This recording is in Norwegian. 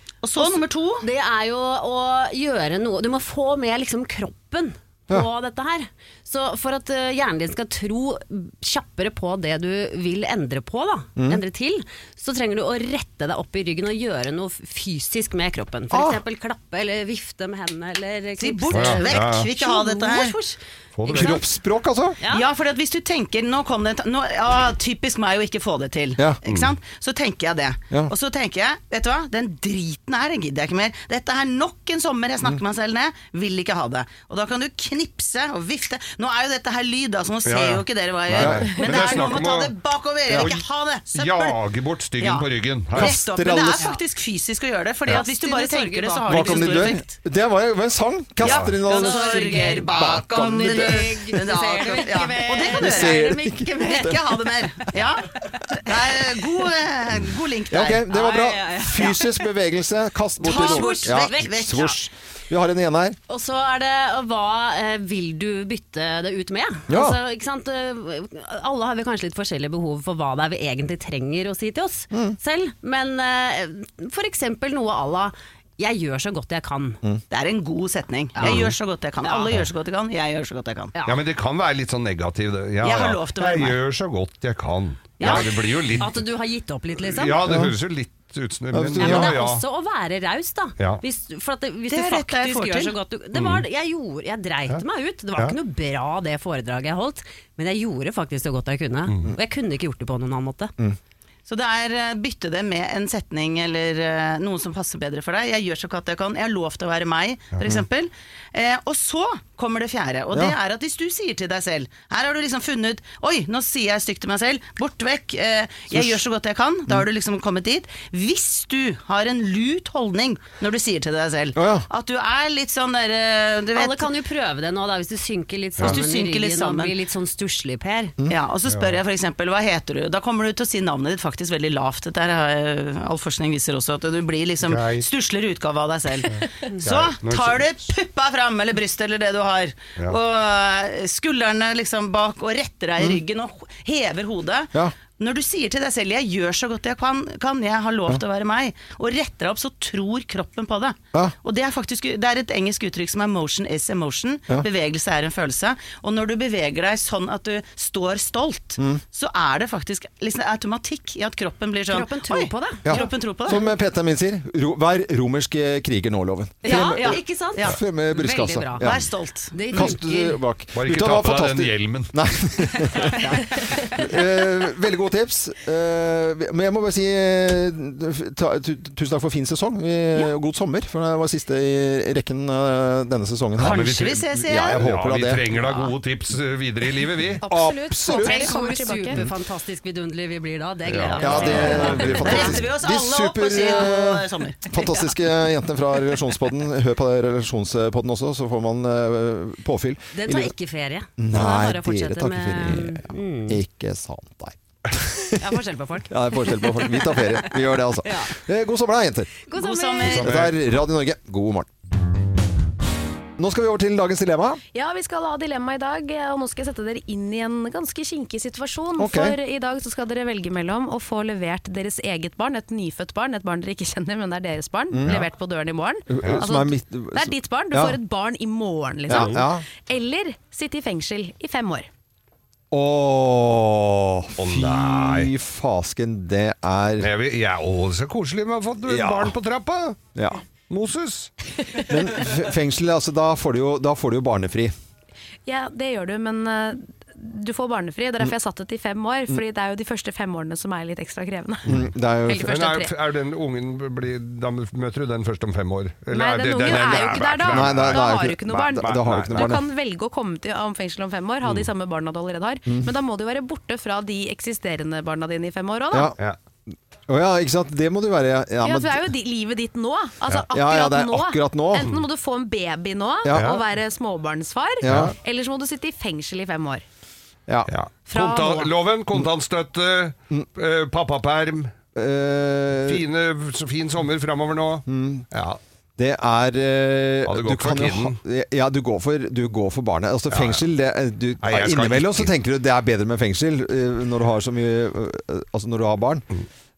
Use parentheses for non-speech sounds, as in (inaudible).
Og så nummer to. Det er jo å gjøre noe Du må få med liksom kroppen på dette her. Så for at eh, hjernen din skal tro kjappere på det du vil endre på, da, endre til, så trenger du å rette deg opp i ryggen og gjøre noe fysisk med kroppen. For Ah. eksempel klappe eller vifte med hendene eller Si knipse. bort, Ja, ja. vekk, vil ikke ha dette her. Hors, hors. Få det vekk. Kroppsspråk, altså. Ja, for at hvis du tenker nå kom det, en ta- nå, ja, Typisk meg å ikke få det til. Ja. Ikke sant? Så tenker jeg det. Ja. Og så tenker jeg, vet du hva, den driten her jeg gidder jeg ikke mer. Dette er nok en sommer jeg Mm. snakker meg selv ned. Vil ikke ha det. Og da kan du knipse og vifte. Nå er jo dette her lyd, altså. Nå ser ja. jo ikke dere hva jeg Nei, nei. gjør. Men, Men det det er er noe snakk med om å ta å- det bakover. Jeg Ja. vil ikke ha det. Søppel. Jage bort styggen Ja. på ryggen. Her. Rett opp. Men det alle- er faktisk fysisk å gjøre det. Fordi at hvis du bare Dine sorger tenker det, bak. så har Hva det ikke kan så de stor dø? effekt. Det var jo var en sang. Kaster inn alle sorger bakom din rygg. Da kan- ja. Og det kan du ser gjøre. Ikke ha det mer. Ja. Det er god, eh, god link der. Ja, ok, det var bra. Ja, ja, ja. Fysisk bevegelse, kast bort Ta i noe. bort, Ja, vekk, vekk, ja. svosj. Vi har en ene her. Og så er det hva eh, vil du bytte det ut med? Ja. Altså, ikke sant? eh, Alle har vi kanskje litt forskjellige behov for hva det er vi egentlig trenger å si til oss selv. Men eh, for eksempel noe à la 'jeg gjør så godt jeg kan'. Det er en god setning. Jeg gjør så godt jeg kan. Alle gjør så godt jeg kan, jeg gjør så godt jeg kan. Ja, men det kan være litt sånn negativ. det. Ja, Jeg har ja. lov til å være Jeg meg. gjør så godt jeg kan. Ja, det blir jo litt At du har gitt opp litt, liksom? Ja, det høres jo litt ut som Ja, men- men Ja, men det Ja, er ja. også å være raus, da. Ja. Mm. Hvis, for at det, hvis Det er du dette jeg faktisk får gjør til. så godt du det var, jeg, gjorde, jeg dreit meg ut. Det var Ja. ikke noe bra det foredraget jeg holdt, men jeg gjorde faktisk så godt jeg kunne. Mm. Og jeg kunne ikke gjort det på noen annen måte. Så det er eh, bytte det med en setning eller eh, noe som passer bedre for deg. Jeg gjør så godt jeg kan. Jeg har lov til å være meg, f.eks. Eh, og så kommer det fjerde. Og det Ja. er at hvis du sier til deg selv Her har du liksom funnet ut Oi, nå sier jeg stygt til meg selv. Bort vekk. Eh, jeg gjør så godt jeg kan. Da har Mm. du liksom kommet dit. Hvis du har en lut holdning når du sier til deg selv Ja, ja. at du er litt sånn derre Du vet Alle kan jo prøve det nå, da, hvis du synker litt Hvis sammen du synker i litt ryggen sammen. og blir litt sånn stusslig, Per. Mm. Mm. Ja, og så spør jeg f.eks. hva heter du? Da kommer du til å si navnet ditt faktisk veldig lavt. Dette er, eh, all forskning viser også at du blir liksom Geir. stusler utgave av deg (laughs) selv. Så Geir. Nå tar du skjønner puppa fram, eller brystet, eller det du har, Ja. og eh, skuldrene liksom bak, og retter Mm. deg i ryggen og ho- hever hodet. Ja. Når du sier til deg selv 'jeg gjør så godt jeg kan, kan jeg har lov til å være meg', og retter deg opp, så tror kroppen på det. Ja. Og det er faktisk det er et engelsk uttrykk som er 'motion is emotion'. Ja. Bevegelse er en følelse. Og når du beveger deg sånn at du står stolt, Mm. så er det faktisk liksom automatikk i at kroppen blir sånn Kroppen tror «Oi, på det». Ja. Kroppen tror på det. Som PT-en min sier, ro, vær romersk eh, kriger nå-loven. Ja, Frem- ja, ikke sant? Ja. Frem med brystkassa. Veldig bra. Ja. Vær stolt. Det Kast funker. det bak. Bare ikke Gutta, ta det var på deg den fantastisk. hjelmen. Nei. (laughs) Eh, veldig gode tips. Eh, men jeg må bare si eh, ta, tu, tusen takk for fin sesong. Eh, og God sommer, for det var siste i rekken eh, denne sesongen. her. Ja, men Kanskje vi ses igjen? Ja, jeg håper Ja, da vi det. trenger da gode tips eh, videre i livet, vi. Absolutt. Absolutt. Håper dere Tenk hvor kommer tilbake. superfantastisk vidunderlige vi blir da. Det gleder Ja. jeg Ja, meg til. det blir Da retter fantastisk. vi oss De alle opp super, og sier eh, eh, god sommer. Fantastiske jentene fra Relasjonspodden. Hør på det, Relasjonspodden også, så får man eh, påfyll. Den tar ikke ferie. Så det er Nei, bare å dere fortsette tar ikke med- Mm. ferie. Ja, Ikke sant, nei. Ja, forskjell på folk. (laughs) Ja, det er forskjell på folk. Vi tar ferie. Vi gjør det, altså. Eh, God sommer, da, jenter. God sommer. Dette er Radio Norge. God morgen. Nå skal vi over til dagens dilemma. Ja, vi skal ha dilemma i dag, eh, og nå skal jeg sette dere inn i en ganske kinkig situasjon. Ok. For i dag så skal dere velge mellom å få levert deres eget barn, et nyfødt barn, et barn dere ikke kjenner, men det er deres barn, levert på døren i morgen. Altså, Ja. Mm. Som er mitt- det er ditt barn, du Ja. får et barn i morgen, liksom. Ja, ja. Eller sitte i fengsel i fem år. Åh, nei. fy fasken, det er Jeg, vil, jeg, å, så koselig med å ha fått Ja. barn på trappa! Ja. Moses. Men f- fengsel, altså, da får du jo, da får du jo barnefri. Ja, det gjør du, men eh, du får barnefri. Det er Mm. derfor jeg satte det til fem år, fordi det er jo de første fem årene som er litt ekstra krevende. Mm, Det er jo Veldig Men Først er er, tre. er den ungen blir, Da møter du den først om fem år? Eller Nei, den det- ungen er jo ikke der da. Nei, nei, da nei, har nei, du ikke noe nei, barn. nei, da har du ikke noe barn, Du nei. kan velge å komme til om fengsel om fem år, Mm. ha de samme barna du allerede har. Men da må du jo være borte fra de eksisterende barna dine i fem år òg, da. ja. Ja. Å ja, ikke sant. Det må du være. Ja, Ja, men- for det er jo di- livet ditt nå. Altså akkurat, Ja, ja, det er nå. akkurat nå. Enten må du få en baby nå Ja. og være småbarnsfar, Ja. eller så må du sitte i fengsel i fem år. ja. Ja. Fra Kontan- nå. loven, kontantstøtte, Mm. eh, pappaperm. Eh, Fine, så fin sommer framover nå. Mm. Ja. det er eh, Ja, du går for kan jo tiden. ha- Ja, du går for, du går for barnet. Altså fengsel det, er- du, Nei, jeg skal Innimellom ikke- så tenker du det er bedre med fengsel eh, når du har så mye eh, Altså når du har barn. Mm,